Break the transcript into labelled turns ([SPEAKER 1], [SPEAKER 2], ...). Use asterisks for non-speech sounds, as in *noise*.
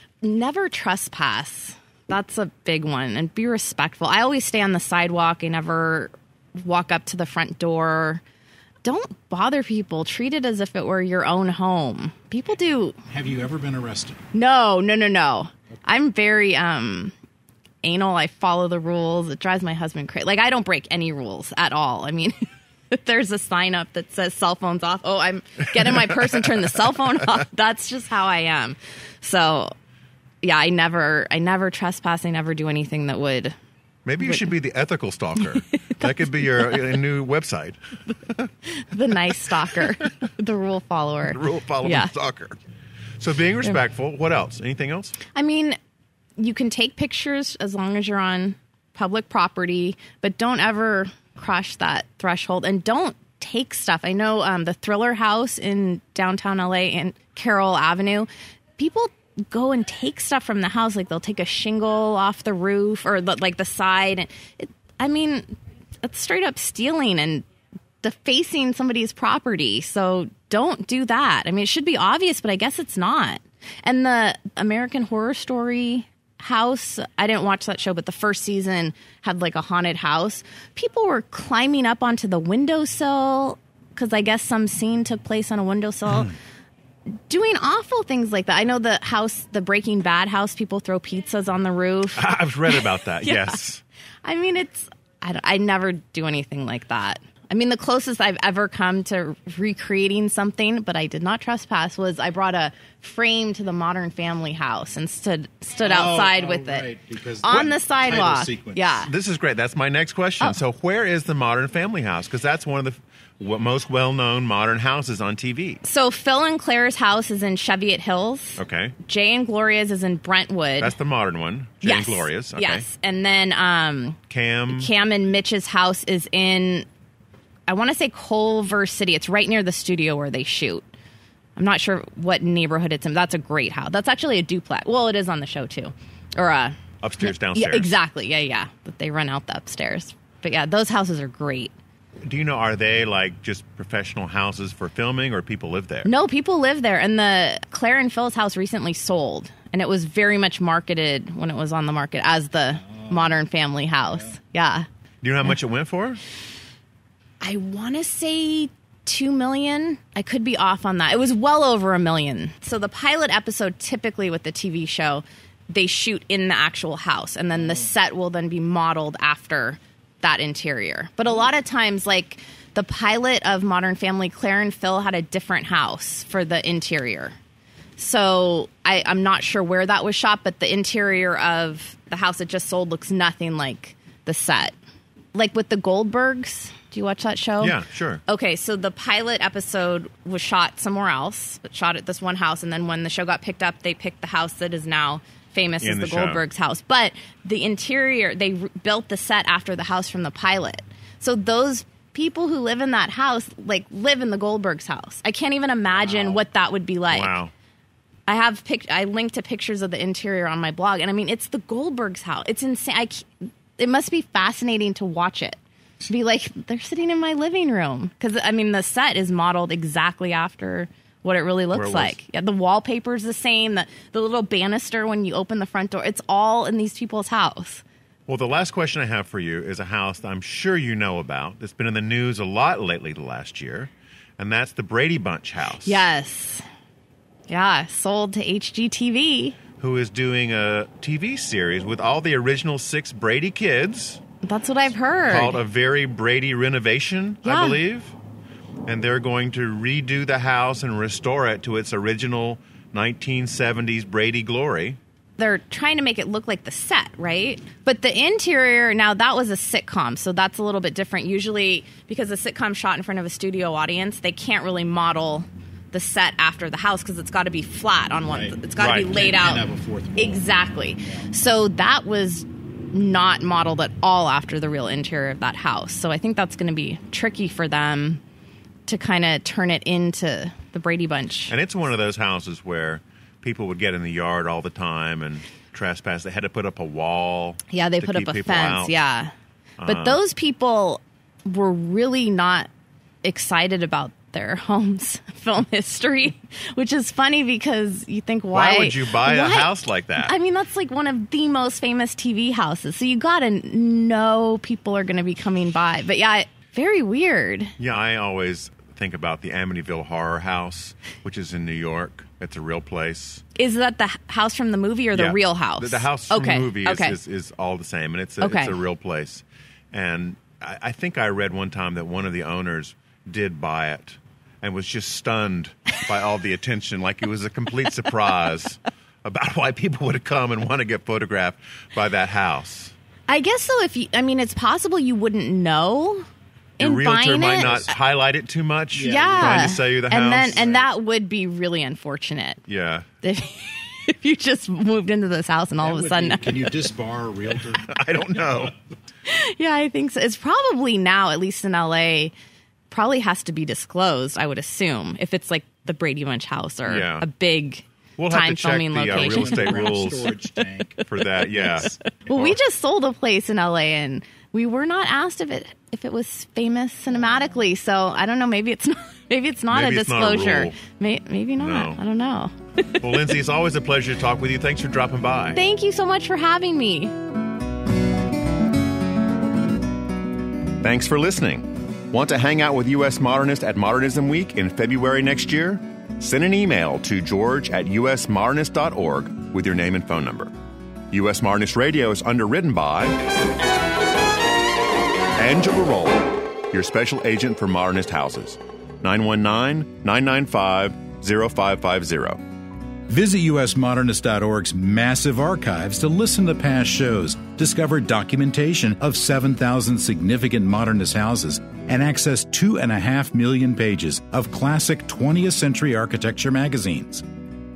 [SPEAKER 1] never trespass. That's a big one. And be respectful. I always stay on the sidewalk. I never walk up to the front door. Don't bother people. Treat it as if it were your own home. People do.
[SPEAKER 2] Have you ever been arrested?
[SPEAKER 1] No, no, no, no. I'm very um anal. I follow the rules. It drives my husband crazy. Like I don't break any rules at all. I mean, *laughs* there's a sign up that says cell phones off, oh, I'm getting my purse and turn the cell phone off. *laughs* That's just how I am. So, yeah, I never, I never trespass. I never do anything that would.
[SPEAKER 3] Maybe you should be the ethical stalker. *laughs* that could be your uh, new website. *laughs*
[SPEAKER 1] The nice stalker, *laughs* the rule follower, the
[SPEAKER 3] Rule following
[SPEAKER 1] Yeah.
[SPEAKER 3] stalker. So being respectful. What else? Anything else?
[SPEAKER 1] I mean, you can take pictures as long as you're on public property, but don't ever crush that threshold and don't take stuff. I know um, the Thriller House in downtown LA and Carroll Avenue, people go and take stuff from the house. Like they'll take a shingle off the roof or the, like the side. And it, I mean, it's straight up stealing and defacing somebody's property. So don't do that. I mean, it should be obvious, but I guess it's not. And the American Horror Story house, I didn't watch that show, but the first season had like a haunted house. People were climbing up onto the windowsill because I guess some scene took place on a windowsill. Hmm. Doing awful things like that. I know the house, the Breaking Bad house, people throw pizzas on the roof. *laughs*
[SPEAKER 3] I've read about *laughs* that.
[SPEAKER 1] Yeah.
[SPEAKER 3] Yes.
[SPEAKER 1] I mean, it's I, I never do anything like that. I mean, the closest I've ever come to recreating something, but I did not trespass, was I brought a frame to the Modern Family house and stood stood outside
[SPEAKER 2] oh,
[SPEAKER 1] with
[SPEAKER 2] right,
[SPEAKER 1] it
[SPEAKER 2] because
[SPEAKER 1] on the sidewalk. Yeah,
[SPEAKER 3] This is great. That's my next question.
[SPEAKER 1] Oh.
[SPEAKER 3] So where is the Modern Family House? Because that's one of the w- most well-known modern houses on TV.
[SPEAKER 1] so Phil and Claire's house is in Cheviot Hills.
[SPEAKER 3] Okay.
[SPEAKER 1] Jay and Gloria's is in Brentwood.
[SPEAKER 3] That's the modern one. Jane
[SPEAKER 1] yes,
[SPEAKER 3] Gloria's. Okay.
[SPEAKER 1] yes, and then um,
[SPEAKER 3] Cam.
[SPEAKER 1] Cam and Mitch's house is in, I want to say Culver City. It's right near the studio where they shoot. I'm not sure what neighborhood it's in. That's a great house. That's actually a duplex. Well, it is on the show too, or uh,
[SPEAKER 3] Upstairs,
[SPEAKER 1] yeah,
[SPEAKER 3] downstairs.
[SPEAKER 1] exactly. Yeah, yeah. But they run out the upstairs. But yeah, those houses are great.
[SPEAKER 3] Do you know, are they like just professional houses for filming or people live there?
[SPEAKER 1] No, people live there, and the Claire and Phil's house recently sold, and it was very much marketed when it was on the market as the Modern Family house. yeah.
[SPEAKER 3] Do you know how much it went for?
[SPEAKER 1] I want to say 2 million. I could be off on that. It was well over a million. So the pilot episode typically with the TV show, they shoot in the actual house and then the set will then be modeled after that interior. But a lot of times like the pilot of Modern Family, Claire and Phil had a different house for the interior. So I, I'm not sure where that was shot, but the interior of the house that just sold looks nothing like the set. Like with the Goldbergs. Do you watch that show?
[SPEAKER 3] Yeah, sure.
[SPEAKER 1] Okay, so the pilot episode was shot somewhere else, but shot at this one house, and then when the show got picked up, they picked the house that is now famous
[SPEAKER 3] In
[SPEAKER 1] as
[SPEAKER 3] the
[SPEAKER 1] the. Goldbergs house. But the interior, they re- built the set after the house from the pilot. So those people who live in that house, like, live in the Goldbergs house. I can't even imagine what that would be like.
[SPEAKER 3] Wow.
[SPEAKER 1] I have pic- I linked to pictures of the interior on my blog, and I mean, it's the Goldbergs' house. It's insane. I it must be fascinating to watch it. Be like they're sitting in my living room because I mean, the set is modeled exactly after what it really looks
[SPEAKER 3] it
[SPEAKER 1] like. Yeah, the wallpaper's the same. The the little banister when you open the front door, it's all in these people's house.
[SPEAKER 3] Well, the last question I have for you is a house that I'm sure you know about. That's been in the news a lot lately the last year, and that's the Brady Bunch house.
[SPEAKER 1] Yes. Yeah, sold to HGTV.
[SPEAKER 3] Who is doing a TV series with all the original six Brady kids
[SPEAKER 1] That's what I've heard.
[SPEAKER 3] called A Very Brady Renovation, I believe. And they're going to redo the house and restore it to its original 1970s Brady glory.
[SPEAKER 1] they're trying to make it look like the set, right? But the interior, now that was a sitcom, so that's a little bit different. Usually, because a sitcom shot in front of a studio audience, they can't really model the set after the house because it's got to be flat on one.
[SPEAKER 2] Right.
[SPEAKER 1] It's got to
[SPEAKER 3] Right.
[SPEAKER 1] be laid
[SPEAKER 2] Can't
[SPEAKER 1] out
[SPEAKER 2] have a fourth wall.
[SPEAKER 1] exactly. So that was not modeled at all after the real interior of that house. So I think that's going to be tricky for them to kind of turn it into the Brady Bunch.
[SPEAKER 3] And it's one of those houses where people would get in the yard all the time and trespass. They had to put up a wall.
[SPEAKER 1] Yeah, they put up a fence.
[SPEAKER 3] out.
[SPEAKER 1] Yeah. But
[SPEAKER 3] Uh,
[SPEAKER 1] those people were really not excited about their *laughs* home's film history, which is funny because you think why
[SPEAKER 3] Why would you buy a house like that?
[SPEAKER 1] I mean, that's like one of the most famous TV houses. So you got to know people are going to be coming by. But yeah, very weird.
[SPEAKER 3] Yeah, I always think about the Amityville Horror House, which is in New York. It's a real place.
[SPEAKER 1] Is that the house from the movie or the
[SPEAKER 3] Yeah.
[SPEAKER 1] real house?
[SPEAKER 3] The, the house from
[SPEAKER 1] okay.
[SPEAKER 3] the movie is,
[SPEAKER 1] okay.
[SPEAKER 3] is, is all the same, and it's a,
[SPEAKER 1] Okay.
[SPEAKER 3] it's a real place. And I, I think I read one time that one of the owners did buy it and was just stunned by all the attention, like it was a complete surprise about why people would come and want to get photographed by that house.
[SPEAKER 1] I guess so. If you, I mean, it's possible you wouldn't know.
[SPEAKER 3] Your
[SPEAKER 1] in
[SPEAKER 3] realtor might
[SPEAKER 1] it.
[SPEAKER 3] not highlight it too much.
[SPEAKER 1] Yeah,
[SPEAKER 3] trying to sell you the
[SPEAKER 1] and
[SPEAKER 3] house.
[SPEAKER 1] then and that would be really unfortunate
[SPEAKER 3] yeah,
[SPEAKER 1] if, *laughs* if you just moved into this house and all
[SPEAKER 2] That
[SPEAKER 1] of a sudden,
[SPEAKER 2] be- can you disbar a realtor? *laughs*
[SPEAKER 3] I don't know. *laughs*
[SPEAKER 1] yeah, I think so. It's probably now, at least in LA, probably has to be disclosed. I would assume if it's like the Brady Bunch house or
[SPEAKER 3] Yeah.
[SPEAKER 1] a big
[SPEAKER 3] We'll have
[SPEAKER 1] time
[SPEAKER 3] to check
[SPEAKER 1] filming
[SPEAKER 3] the uh, real estate rules
[SPEAKER 2] storage tank.
[SPEAKER 3] for that. Yeah.
[SPEAKER 1] Well, we just sold a place in LA and we were not asked if it if it was famous cinematically. So I don't know. Maybe it's *laughs* not. Maybe it's not
[SPEAKER 3] Maybe
[SPEAKER 1] a
[SPEAKER 3] it's not a
[SPEAKER 1] disclosure.
[SPEAKER 3] rule.
[SPEAKER 1] May, maybe not.
[SPEAKER 3] No.
[SPEAKER 1] I don't know. *laughs*
[SPEAKER 3] Well, Lindsay, it's always a pleasure to talk with you. Thanks for dropping by.
[SPEAKER 1] Thank you so much for having me.
[SPEAKER 3] Thanks for listening. Want to hang out with U.S. Modernist at Modernism Week in February next year? Send an email to george at usmodernist.org with your name and phone number. U.S. Modernist Radio is underwritten by Angela Roehl, your special agent for Modernist houses. 919 995 0550.
[SPEAKER 2] Visit usmodernist.org's massive archives to listen to past shows, discover documentation of 7,000 significant modernist houses, and access two and a half million pages of classic 20th century architecture magazines.